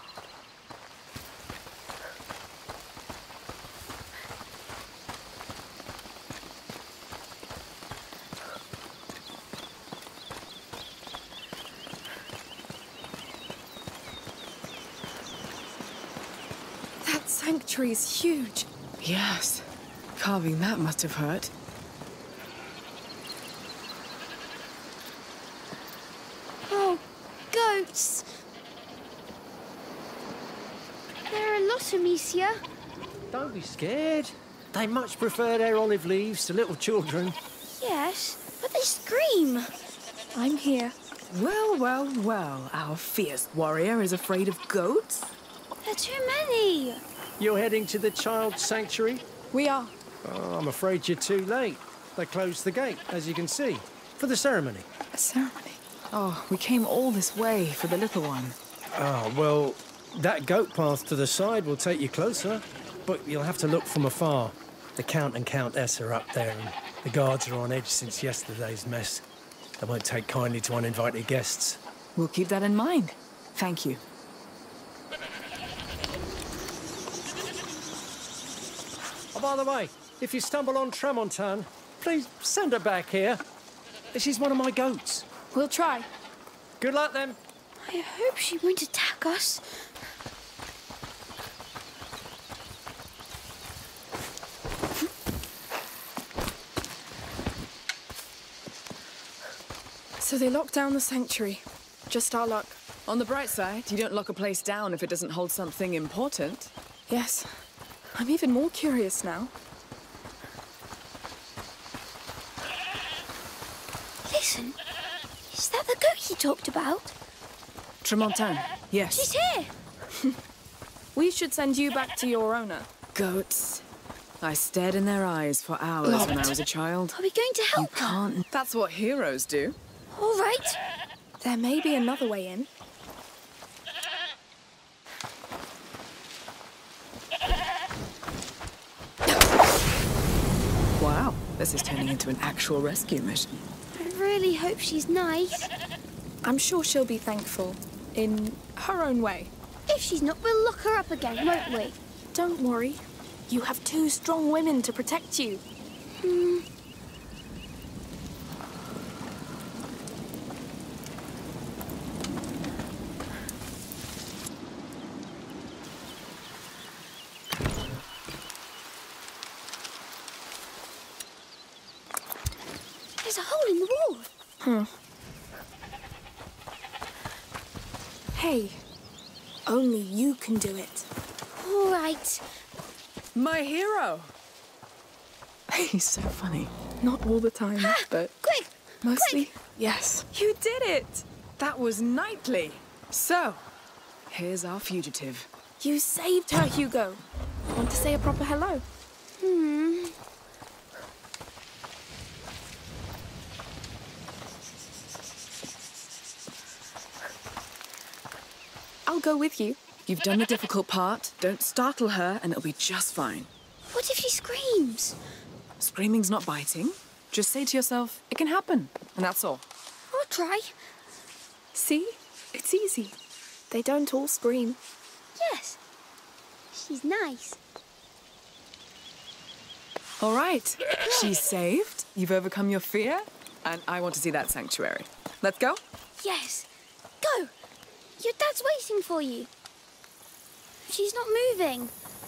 That is huge. Yes. Carving that must have hurt. Oh, goats. There are a lot, Amicia. Don't be scared. They much prefer their olive leaves to little children. Yes, but they scream. I'm here. Well, well, well. Our fierce warrior is afraid of goats? There are too many. You're heading to the child sanctuary? We are. Oh, I'm afraid you're too late. They closed the gate, as you can see, for the ceremony. A ceremony. Oh, we came all this way for the little one. Oh, well, that goat path to the side will take you closer, but you'll have to look from afar. The Count and Countess are up there, and the guards are on edge since yesterday's mess. They won't take kindly to uninvited guests. We'll keep that in mind. Thank you. Oh, by the way, if you stumble on Tramontane, please send her back here. She's one of my goats. We'll try. Good luck then. I hope she won't attack us. So they locked down the sanctuary. Just our luck. On the bright side, you don't lock a place down if it doesn't hold something important. Yes. I'm even more curious now. Listen, is that the goat you talked about? Tramontane, yes. She's here. We should send you back to your owner. Goats. I stared in their eyes for hours when I was a child. Are we going to You help her? can't. That's what heroes do. All right. There may be another way in. Wow, this is turning into an actual rescue mission. I really hope she's nice. I'm sure she'll be thankful. In her own way. If she's not, we'll lock her up again, won't we? Don't worry. You have two strong women to protect you. There's a hole in the wall. Hey, only you can do it. All right. My hero! He's so funny. Not all the time, but Quick! mostly, yes. You did it! That was knightly. So, here's our fugitive. You saved her, Hugo. Want to say a proper hello? Hmm. I'll go with you. You've done the difficult part. Don't startle her, and it'll be just fine. What if she screams? Screaming's not biting. Just say to yourself, it can happen, and that's all. I'll try. See? It's easy. They don't all scream. Yes. She's nice. All right. She's saved. You've overcome your fear, and I want to see that sanctuary. Let's go. Yes. Your dad's waiting for you. She's not moving.